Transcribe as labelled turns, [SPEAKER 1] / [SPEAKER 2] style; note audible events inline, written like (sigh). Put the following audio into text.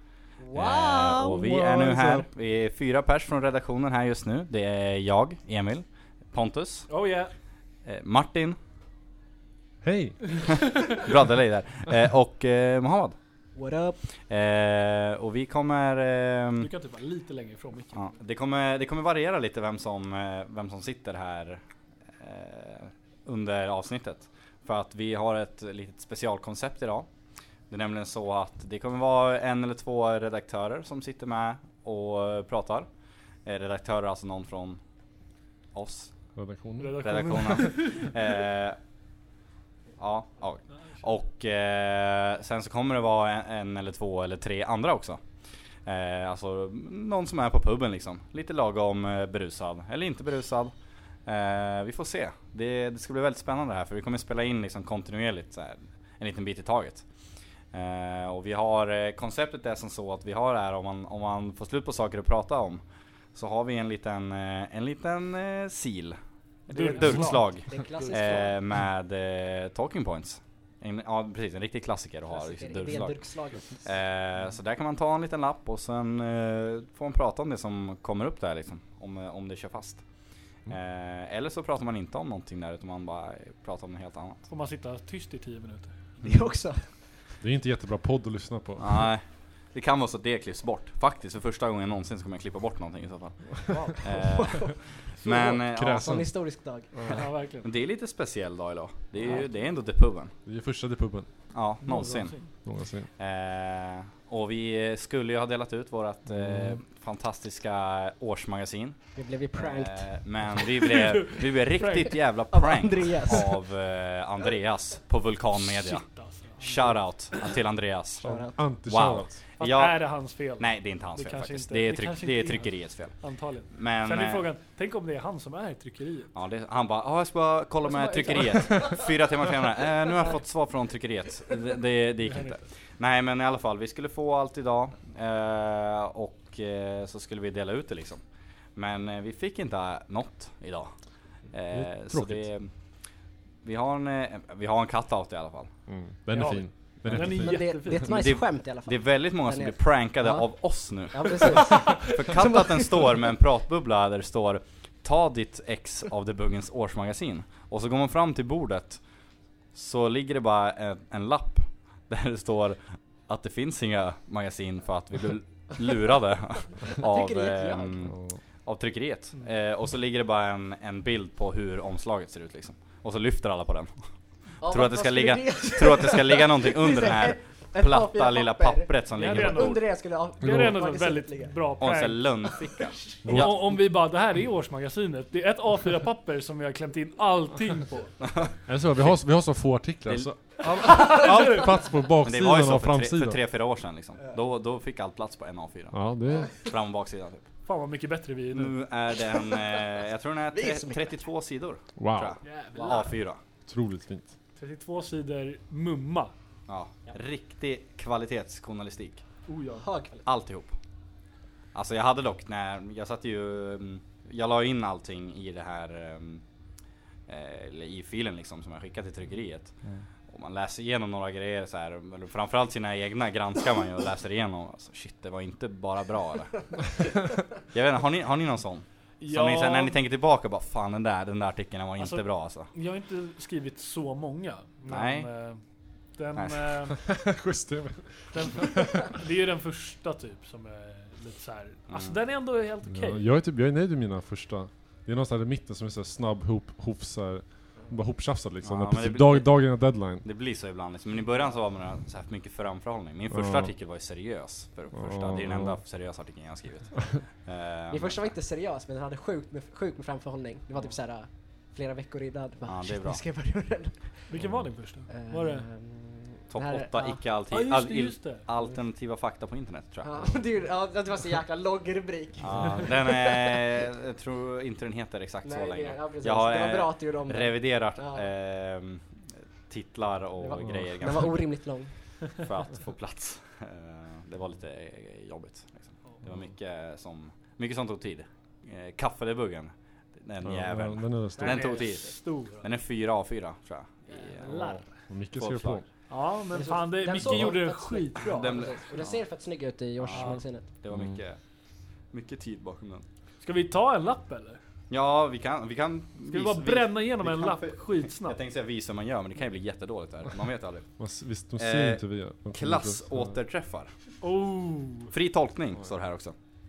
[SPEAKER 1] Wow!
[SPEAKER 2] Eh, och vi är nu
[SPEAKER 1] Wow,
[SPEAKER 2] här,
[SPEAKER 1] så.
[SPEAKER 2] vi är fyra pers från redaktionen här just nu. Det är jag, Emil, Pontus,
[SPEAKER 3] Oh yeah.
[SPEAKER 2] eh, Martin,
[SPEAKER 4] Hej!
[SPEAKER 2] (laughs) bra delay där, eh, och eh, Mohammed.
[SPEAKER 1] What up?
[SPEAKER 2] Eh, och vi kommer... ehm,
[SPEAKER 3] Du kan typ vara lite längre ifrån micken.
[SPEAKER 2] Ja, det, kommer, det kommer variera lite vem som, eh, vem som sitter här eh, under avsnittet. För att vi har ett litet specialkoncept idag. Det är nämligen så att det kommer vara en eller två redaktörer som sitter med och pratar. Eh, Redaktörer alltså någon från oss,
[SPEAKER 4] Redaktionen.
[SPEAKER 3] Redaktionen.
[SPEAKER 2] redaktionen. eh, ja, ja. Och eh, sen så kommer det vara en, en eller två eller tre andra också. Eh, alltså någon som är på puben liksom. Lite lagom eh, berusad, eller inte berusad. Eh, vi får se. Det, det ska bli väldigt spännande det här för vi kommer spela in liksom kontinuerligt så här, en liten bit i taget. Eh, och vi har, eh, konceptet är som så att vi har det här om man, om man får slut på saker att prata om. Så har vi en liten, eh, en liten eh, sil.
[SPEAKER 3] Durkslag.
[SPEAKER 2] Durkslag.
[SPEAKER 1] Det är klassiskt
[SPEAKER 2] Eh, med eh, talking points. En, ja precis, en riktig klassiker att ha. Liksom, durkslag.
[SPEAKER 1] durkslaget.
[SPEAKER 2] Eh, så där kan man ta en liten lapp och sen eh, får man prata om det som kommer upp där liksom. Om, eh, om det kör fast.
[SPEAKER 1] Mm.
[SPEAKER 2] Eh, eller så pratar man inte om någonting där utan man bara eh, pratar om något helt annat.
[SPEAKER 3] Får man sitta tyst i tio minuter?
[SPEAKER 1] Det också.
[SPEAKER 4] Det är inte jättebra podd att lyssna på.
[SPEAKER 2] Nej. Det kan vara så att det klipps bort. Faktiskt, för första gången någonsin så kommer jag klippa bort någonting i så fall.
[SPEAKER 1] (laughs)
[SPEAKER 2] Eh, men, eh, ja,
[SPEAKER 4] Kräsen.
[SPEAKER 1] Som historisk dag.
[SPEAKER 3] Ja, verkligen.
[SPEAKER 2] men det är lite speciell dag idag. Det är, ju, det är ändå The Puben.
[SPEAKER 4] Det är första till puben
[SPEAKER 2] Ja, någonsin.
[SPEAKER 4] någonsin.
[SPEAKER 2] Eh, och vi eh, skulle ju ha delat ut vårt eh,
[SPEAKER 4] Mm.
[SPEAKER 2] fantastiska årsmagasin.
[SPEAKER 1] Vi blev ju pranked.
[SPEAKER 2] Eh, men vi blev, vi
[SPEAKER 3] (laughs)
[SPEAKER 2] blev riktigt jävla
[SPEAKER 1] Av
[SPEAKER 2] pranked
[SPEAKER 1] Andreas.
[SPEAKER 2] av eh, Andreas på Vulkan Media.
[SPEAKER 3] Shit alltså.
[SPEAKER 2] Shoutout till Andreas.
[SPEAKER 1] Shoutout.
[SPEAKER 4] anti
[SPEAKER 2] Wow.
[SPEAKER 3] Fast
[SPEAKER 2] Ja.
[SPEAKER 3] är det hans fel?
[SPEAKER 2] Nej, det är inte hans
[SPEAKER 3] Det
[SPEAKER 2] fel
[SPEAKER 3] kanske
[SPEAKER 2] faktiskt.
[SPEAKER 3] inte-
[SPEAKER 2] det, är
[SPEAKER 3] det
[SPEAKER 2] tryck,
[SPEAKER 3] kanske
[SPEAKER 2] det är
[SPEAKER 3] inte är
[SPEAKER 2] tryckeriets fel.
[SPEAKER 3] Antagligen.
[SPEAKER 2] Men,
[SPEAKER 3] Sen är
[SPEAKER 2] eh,
[SPEAKER 3] frågan, tänk om det är han som är i tryckeriet?
[SPEAKER 2] Ja, det, han bara, "Ja, jag ska bara kolla med tryckeriet. (laughs) Fyra timmar senare, eh, nu har jag fått svar från tryckeriet. Det, det, det gick
[SPEAKER 3] Det här är
[SPEAKER 2] inte. Nej men i alla fall, vi skulle få allt idag eh, och eh, så skulle vi dela ut det liksom. Men eh, vi fick inte något idag. Eh,
[SPEAKER 4] är
[SPEAKER 2] så
[SPEAKER 4] tråkigt.
[SPEAKER 2] det, vi har en, eh, vi har en cut-out i alla fall.
[SPEAKER 4] Mm. Den
[SPEAKER 3] Ja.
[SPEAKER 4] är fin. Den är
[SPEAKER 3] Den är
[SPEAKER 4] fin.
[SPEAKER 1] Men det, det är ett
[SPEAKER 2] Men
[SPEAKER 1] nice
[SPEAKER 2] det-
[SPEAKER 1] skämt i alla fall.
[SPEAKER 2] Det är väldigt många som
[SPEAKER 1] Den är-
[SPEAKER 2] blir prankade
[SPEAKER 1] Ja.
[SPEAKER 2] av oss nu.
[SPEAKER 1] Ja precis.
[SPEAKER 2] (laughs) För cut-outen står med en pratbubbla där det står Ta ditt ex av The Buggens årsmagasin. Och så går man fram till bordet så ligger det bara en, en lapp där det står att det finns inga magasin för att vi blev lurade av,
[SPEAKER 1] Tryckeriet, ja.
[SPEAKER 2] ehm,
[SPEAKER 4] Ja.
[SPEAKER 2] av tryckeriet. Eh, och så ligger det bara en, en bild på hur omslaget ser ut liksom. Och så lyfter alla på den.
[SPEAKER 1] Ja,
[SPEAKER 2] Tror att det
[SPEAKER 1] vad
[SPEAKER 2] ska
[SPEAKER 1] skulle
[SPEAKER 2] ligga-
[SPEAKER 1] det-
[SPEAKER 2] tror att det ska ligga någonting
[SPEAKER 1] Det
[SPEAKER 2] under den
[SPEAKER 1] är (laughs)
[SPEAKER 2] här
[SPEAKER 1] ett
[SPEAKER 2] platta
[SPEAKER 1] A4-papper.
[SPEAKER 2] lilla pappret som
[SPEAKER 3] Ja, det
[SPEAKER 2] ligger
[SPEAKER 3] är
[SPEAKER 2] på
[SPEAKER 3] ändå-
[SPEAKER 1] Under det skulle ja,
[SPEAKER 3] Det är ändå ett
[SPEAKER 1] magasinet
[SPEAKER 3] väldigt
[SPEAKER 1] ligga.
[SPEAKER 3] bra
[SPEAKER 2] och en sån här
[SPEAKER 3] prank. (laughs)
[SPEAKER 2] lönnficka.
[SPEAKER 3] Om,
[SPEAKER 2] Ja.
[SPEAKER 3] om vi bara, det här är årsmagasinet. Det är ett A4-papper som vi har klämt in allting på.
[SPEAKER 2] (laughs)
[SPEAKER 4] Är det så? Vi har, vi har så få artiklar
[SPEAKER 2] Det- (laughs)
[SPEAKER 4] så allt plats på
[SPEAKER 2] Men det var ju
[SPEAKER 4] baksidan
[SPEAKER 2] så
[SPEAKER 4] och
[SPEAKER 2] för tre,
[SPEAKER 4] framsidan.
[SPEAKER 2] för tre, fyra år sedan liksom. Då, då fick allt plats på en A4.
[SPEAKER 4] Ja, det är
[SPEAKER 2] Fram och baksidan typ.
[SPEAKER 3] Fan vad mycket bättre vi är nu.
[SPEAKER 2] Nu är den, eh, jag tror den är,
[SPEAKER 1] Vi är
[SPEAKER 2] tre,
[SPEAKER 1] så mycket
[SPEAKER 2] 32 sidor. Tror
[SPEAKER 4] wow.
[SPEAKER 2] jag.
[SPEAKER 3] Jävlar.
[SPEAKER 2] A4.
[SPEAKER 4] Otroligt fint.
[SPEAKER 3] 32 sidor mumma.
[SPEAKER 2] Ja. Riktig kvalitetsjournalistik.
[SPEAKER 3] Oh ja.
[SPEAKER 1] Hög kvalitet.
[SPEAKER 2] Alltihop. Alltså jag hade dock när, jag satte ju, mm, jag la in allting i det här, mm, eh, eller i filen liksom som jag skickade till tryckeriet. Och man läser igenom några grejer så här, mm, eller framförallt sina egna granskar man ju och läser igenom. Alltså, shit, det var inte bara bra eller? jag vet inte, har ni, har ni någon sån? Som ni, sen när ni tänker tillbaka bara fan den där, den där artikeln var inte
[SPEAKER 3] Alltså,
[SPEAKER 2] bra alltså.
[SPEAKER 3] Jag har inte skrivit så många. Men,
[SPEAKER 2] Nej.
[SPEAKER 3] eh, Den,
[SPEAKER 2] Nej.
[SPEAKER 4] (laughs)
[SPEAKER 3] eh,
[SPEAKER 4] Schysst. det är-
[SPEAKER 3] den, det är ju den första typ som är lite så här.
[SPEAKER 2] Mm.
[SPEAKER 3] Alltså den är ändå helt okej.
[SPEAKER 4] Ja, jag, är typ, jag är nöjd med mina första. Det är någon sån här i mitten som är så här snabb hop, hofsar. Bara hoptjafsad liksom.
[SPEAKER 2] Ja,
[SPEAKER 4] Ja,
[SPEAKER 2] men det
[SPEAKER 4] precis,
[SPEAKER 2] blir-
[SPEAKER 4] dag, dagen är deadline.
[SPEAKER 2] Det blir så ibland liksom. Men i början så var man så här för mycket framförhållning. Min första
[SPEAKER 4] Ja.
[SPEAKER 2] artikel var ju seriös. För det första. Det är den enda seriösa artikeln jag har skrivit.
[SPEAKER 4] (laughs)
[SPEAKER 2] Ehm,
[SPEAKER 1] Min första var inte seriös men den hade sjukt med, sjukt med framförhållning. Det var typ såhär äh, flera veckor innan. Bara,
[SPEAKER 2] Ja, det är
[SPEAKER 1] shit, Nu ska
[SPEAKER 2] bra.
[SPEAKER 4] (laughs)
[SPEAKER 1] jag börja med den.
[SPEAKER 3] Vilken var din första?
[SPEAKER 1] Eh,
[SPEAKER 3] Var det?
[SPEAKER 1] mm,
[SPEAKER 2] Topp
[SPEAKER 1] den här-
[SPEAKER 2] 8
[SPEAKER 1] ja.
[SPEAKER 2] icke alltid,
[SPEAKER 3] Ja just
[SPEAKER 2] all,
[SPEAKER 3] det,
[SPEAKER 2] il-
[SPEAKER 3] just det.
[SPEAKER 2] alternativa fakta på internet tror jag.
[SPEAKER 1] Ja, (laughs) det, är ju- ja, det var så jäkla lång rubrik.
[SPEAKER 2] Ja, den är, jag tror inte den heter exakt så
[SPEAKER 1] Nej, det,
[SPEAKER 2] länge.
[SPEAKER 1] ja, precis.
[SPEAKER 2] jag har
[SPEAKER 1] det var
[SPEAKER 2] eh,
[SPEAKER 1] bra att du gjorde om den.
[SPEAKER 2] reviderat
[SPEAKER 1] Ja.
[SPEAKER 2] ehm, titlar
[SPEAKER 1] Det var-
[SPEAKER 2] och grejer
[SPEAKER 1] Den
[SPEAKER 2] ganska
[SPEAKER 1] var orimligt lång.
[SPEAKER 2] mycket (laughs) för att få plats. Eh, det var lite eh, jobbigt. Liksom. Det var mycket som, mycket som tog tid. Eh, Kaffedebuggen. den
[SPEAKER 4] Ja,
[SPEAKER 2] jäveln.
[SPEAKER 4] Den är rätt stor.
[SPEAKER 2] Den tog tid.
[SPEAKER 3] stor.
[SPEAKER 2] Den är 4 A4 tror jag. eh,
[SPEAKER 3] Jävlar.
[SPEAKER 4] Och Micke
[SPEAKER 2] Två
[SPEAKER 4] skrev på.
[SPEAKER 2] slag.
[SPEAKER 3] Ja men
[SPEAKER 1] Den
[SPEAKER 3] fan, det,
[SPEAKER 1] såg-
[SPEAKER 3] Micke
[SPEAKER 1] den såg
[SPEAKER 3] gjorde den
[SPEAKER 1] fett snygg.
[SPEAKER 3] skitbra.
[SPEAKER 2] Den-
[SPEAKER 1] Precis. Och den ser fett snygg ut i årsmagasinet.
[SPEAKER 2] Det var
[SPEAKER 4] Mm.
[SPEAKER 2] mycket, mycket tid bakom den.
[SPEAKER 3] Ska vi ta en lapp eller?
[SPEAKER 2] Ja, vi kan... Vi kan
[SPEAKER 3] Ska vi bara bränna igenom
[SPEAKER 2] vi
[SPEAKER 3] en
[SPEAKER 2] kan
[SPEAKER 3] lapp
[SPEAKER 2] för- Jag
[SPEAKER 3] skitsnabbt?
[SPEAKER 2] tänkte säga visa hur man gör, men det kan ju bli jättedåligt där. Man vet
[SPEAKER 4] (laughs)
[SPEAKER 2] aldrig.
[SPEAKER 4] Man s- Visst, de ser
[SPEAKER 2] Eh,
[SPEAKER 4] inte vi. De kommer inte upp.
[SPEAKER 2] Klassåterträffar.
[SPEAKER 3] Oh!
[SPEAKER 2] Fri tolkning står det här också.